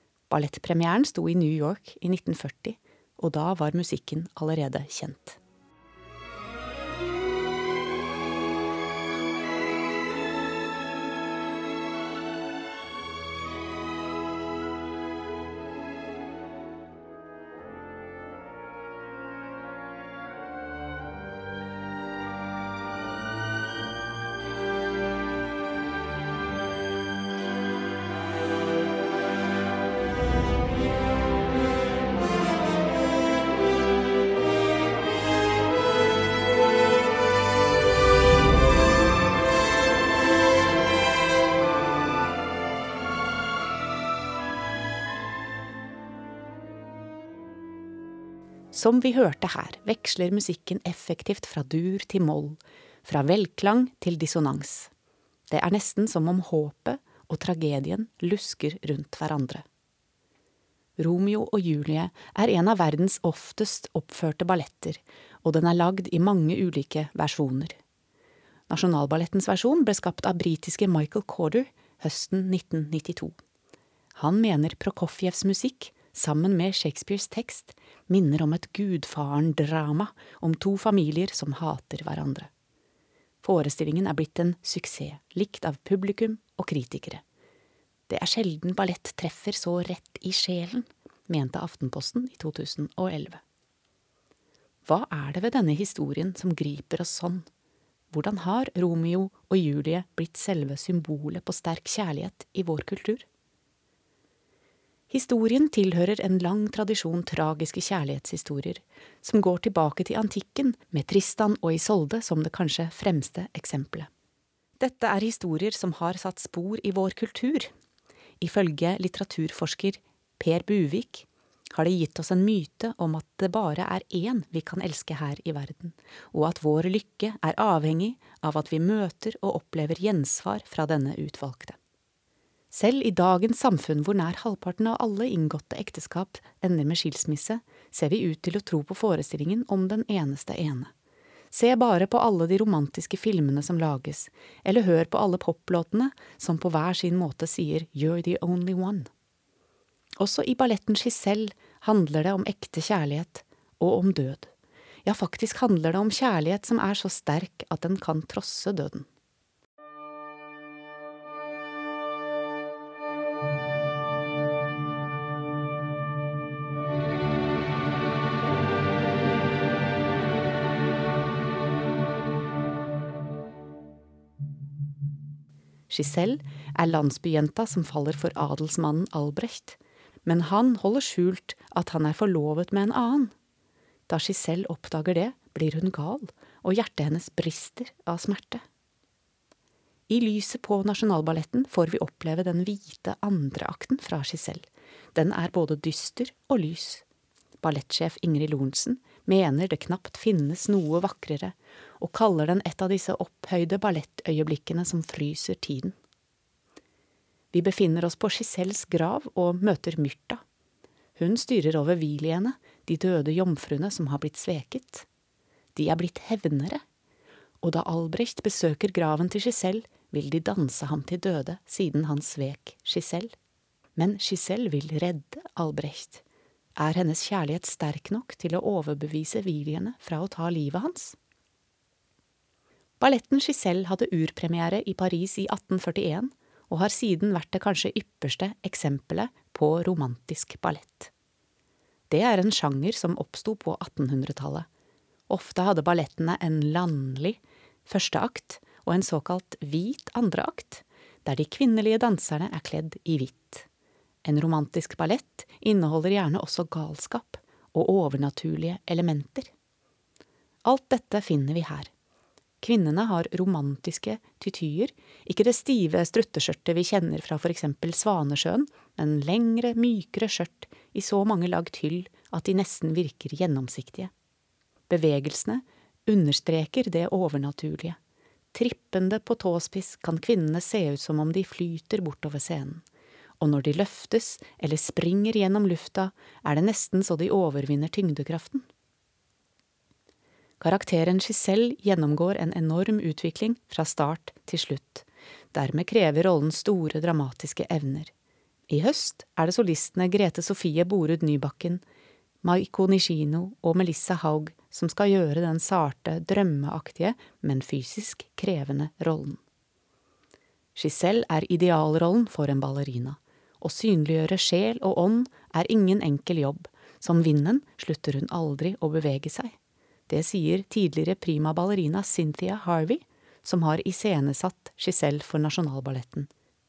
Ballettpremieren sto i New York i 1940, og da var musikken allerede kjent. Som vi hørte her, veksler musikken effektivt fra dur til moll, fra velklang til dissonans. Det er nesten som om håpet og tragedien lusker rundt hverandre. Romeo og Julie er en av verdens oftest oppførte balletter, og den er lagd i mange ulike versjoner. Nasjonalballettens versjon ble skapt av britiske Michael Corder høsten 1992. Han mener Prokofjevs musikk, sammen med Shakespeares tekst, minner om et gudfaren-drama om to familier som hater hverandre. Forestillingen er blitt en suksess, likt av publikum og kritikere. Det er sjelden ballett treffer så rett i sjelen, mente Aftenposten i 2011. Hva er det ved denne historien som griper oss sånn? Hvordan har Romeo og Julie blitt selve symbolet på sterk kjærlighet i vår kultur? Historien tilhører en lang tradisjon tragiske kjærlighetshistorier, som går tilbake til antikken, med Tristan og Isolde som det kanskje fremste eksempelet. Dette er historier som har satt spor i vår kultur. Ifølge litteraturforsker Per Buvik har det gitt oss en myte om at det bare er én vi kan elske her i verden, og at vår lykke er avhengig av at vi møter og opplever gjensvar fra denne utvalgte. Selv i dagens samfunn hvor nær halvparten av alle inngåtte ekteskap ender med skilsmisse, ser vi ut til å tro på forestillingen om den eneste ene. Se bare på alle de romantiske filmene som lages, eller hør på alle poplåtene som på hver sin måte sier You're the only one. Også i balletten Giselle handler det om ekte kjærlighet, og om død. Ja, faktisk handler det om kjærlighet som er så sterk at den kan trosse døden. Giselle er landsbyjenta som faller for adelsmannen Albrecht, men han holder skjult at han er forlovet med en annen. Da Giselle oppdager det, blir hun gal, og hjertet hennes brister av smerte. I lyset på Nasjonalballetten får vi oppleve den hvite andreakten fra Giselle. Den er både dyster og lys. Ballettsjef Ingrid Lorentzen mener det knapt finnes noe vakrere, og kaller den et av disse opphøyde ballettøyeblikkene som fryser tiden. Vi befinner oss på Giselles grav og møter Myrta. Hun styrer over Viliene, de døde jomfruene som har blitt sveket. De er blitt hevnere, og da Albrecht besøker graven til Giselle, vil de danse ham til døde siden han svek Giselle. Men Giselle vil redde Albrecht. Er hennes kjærlighet sterk nok til å overbevise Viliene fra å ta livet hans? Balletten Giselle hadde urpremiere i Paris i 1841, og har siden vært det kanskje ypperste eksempelet på romantisk ballett. Det er en sjanger som oppsto på 1800-tallet. Ofte hadde ballettene en landlig første akt og en såkalt hvit andre akt, der de kvinnelige danserne er kledd i hvitt. En romantisk ballett inneholder gjerne også galskap og overnaturlige elementer. Alt dette finner vi her. Kvinnene har romantiske tytyer, ikke det stive strutteskjørtet vi kjenner fra for eksempel Svanesjøen, men lengre, mykere skjørt i så mange lag tyll at de nesten virker gjennomsiktige. Bevegelsene understreker det overnaturlige. Trippende på tåspiss kan kvinnene se ut som om de flyter bortover scenen, og når de løftes eller springer gjennom lufta, er det nesten så de overvinner tyngdekraften. Karakteren Giselle gjennomgår en enorm utvikling fra start til slutt. Dermed krever rollen store dramatiske evner. I høst er det solistene Grete Sofie Borud Nybakken, Maiko Nishino og Melissa Haug som skal gjøre den sarte, drømmeaktige, men fysisk krevende rollen. Giselle er idealrollen for en ballerina. Å synliggjøre sjel og ånd er ingen enkel jobb. Som vinden slutter hun aldri å bevege seg. Det sier tidligere prima ballerina Cynthia Harvey, som har iscenesatt Giselle for Nasjonalballetten.